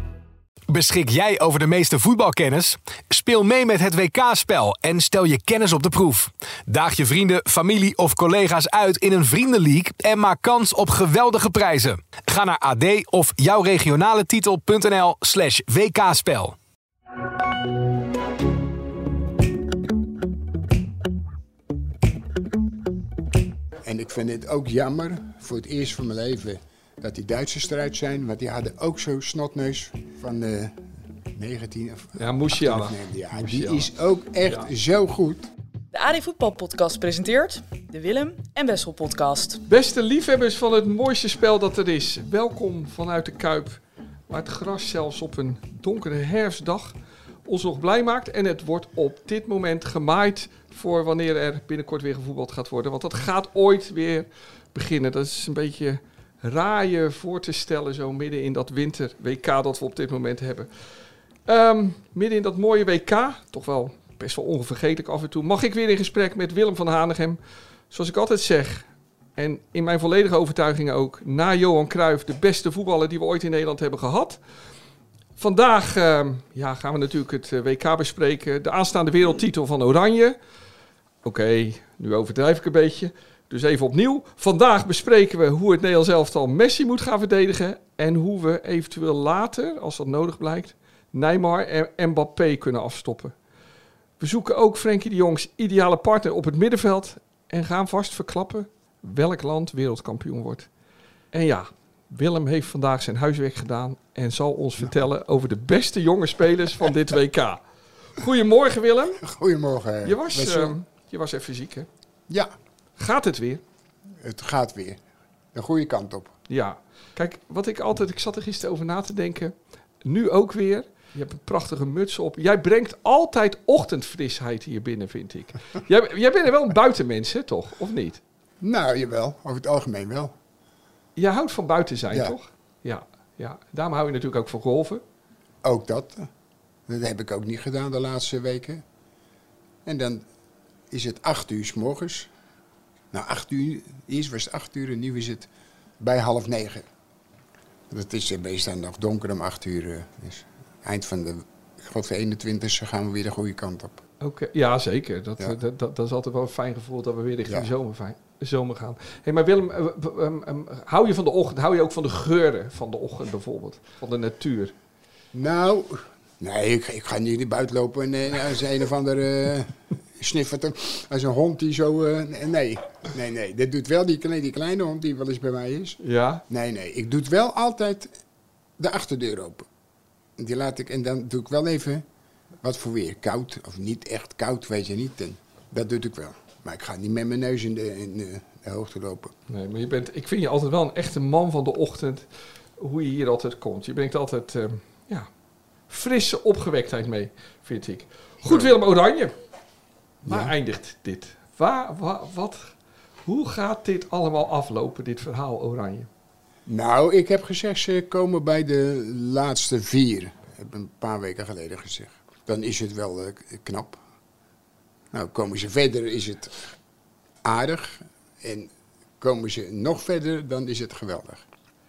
Beschik jij over de meeste voetbalkennis? Speel mee met het WK-spel en stel je kennis op de proef. Daag je vrienden, familie of collega's uit in een vriendenleague en maak kans op geweldige prijzen. Ga naar ad of jouwregionaletitel.nl slash WK-spel. En ik vind het ook jammer, voor het eerst van mijn leven, dat die Duitsers eruit zijn. Want die hadden ook zo'n snotneus van de 19... of Ja, Musiala. 18 Ja, die Musiala. is ook echt zo goed. De AD Voetbal Podcast presenteert de Willem en Wessel Podcast. Beste liefhebbers van het mooiste spel dat er is. Welkom vanuit de Kuip, waar het gras zelfs op een donkere herfstdag ons nog blij maakt. En het wordt op dit moment gemaaid voor wanneer er binnenkort weer gevoetbald gaat worden. Want dat gaat ooit weer beginnen. Dat is een beetje raar je voor te stellen zo midden in dat winter WK dat we op dit moment hebben. Ehm, midden in dat mooie WK, toch wel best wel onvergetelijk af en toe, mag ik weer in gesprek met Willem van Hanegem. Zoals ik altijd zeg, en in mijn volledige overtuiging ook, na Johan Cruijff, de beste voetballer die we ooit in Nederland hebben gehad. Vandaag ehm, ja, gaan we natuurlijk het eh, WK bespreken. De aanstaande wereldtitel van Oranje. Oké, nu overdrijf ik een beetje. Dus even opnieuw. Vandaag bespreken we hoe het Nederlands elftal Messi moet gaan verdedigen. En hoe we eventueel later, als dat nodig blijkt, Neymar en Mbappé kunnen afstoppen. We zoeken ook Frenkie de Jongs ideale partner op het middenveld. En gaan vast verklappen welk land wereldkampioen wordt. En ja, Willem heeft vandaag zijn huiswerk gedaan en zal ons vertellen over de beste jonge spelers van dit WK. Goedemorgen Willem. Goedemorgen. Je was, Wessel. ehm, je was even ziek hè? Ja, Gaat het weer? het gaat weer. De goede kant op. Ja. Kijk, wat ik altijd, ik zat er gisteren over na te denken. Nu ook weer. Je hebt een prachtige muts op. Jij brengt altijd ochtendfrisheid hier binnen, vind ik. Jij, jij bent wel een buitenmens, hè, toch? Of niet? Nou, jawel. Over het algemeen wel. Jij houdt van buiten zijn, Ja. toch? Ja, ja. Daarom hou je natuurlijk ook van golven. Ook dat. Dat heb ik ook niet gedaan de laatste weken. En dan is het acht uur s morgens. Nou, acht uur. Eerst was het acht uur en nu is het bij half negen. Dat is eh, meestal nog donker om acht uur. eh, Dus eind van de, ik geloof de 21ste gaan we weer de goede kant op. Oké, Ja, zeker. Dat, Ja. Dat, dat, dat is altijd wel een fijn gevoel dat we weer richting Ja. zomer, fijn- zomer gaan. hey, maar Willem, eh, w- w- ehm, ehm, hou je van de ochtend? Hou je ook van de geuren van de ochtend bijvoorbeeld? Van de natuur? Nou, nee, ik, ik ga niet naar buiten lopen en eh, als een of ander eh, sniffert. hem, Als een hond die zo... eh, nee, nee, nee. Dat doet wel die, kle- die kleine hond die wel eens bij mij is. Ja. Nee, nee. Ik doe het wel altijd de achterdeur open. Die laat ik, en dan doe ik wel even wat voor weer. Koud of niet echt koud, weet je niet. En dat doe ik wel. Maar ik ga niet met mijn neus in de, in de, de hoogte lopen. Nee, maar je bent, ik vind je altijd wel een echte man van de ochtend. Hoe je hier altijd komt. Je brengt altijd ehm, ja, frisse opgewektheid mee, vind ik. Goed, Willem Oranje. Waar eindigt dit? Waar, wa- wat, hoe gaat dit allemaal aflopen, dit verhaal Oranje? Nou, ik heb gezegd, ze komen bij de laatste vier. Heb een paar weken geleden gezegd. Dan is het wel eh, k- knap. Nou, komen ze verder, is het aardig. En komen ze nog verder, dan is het geweldig.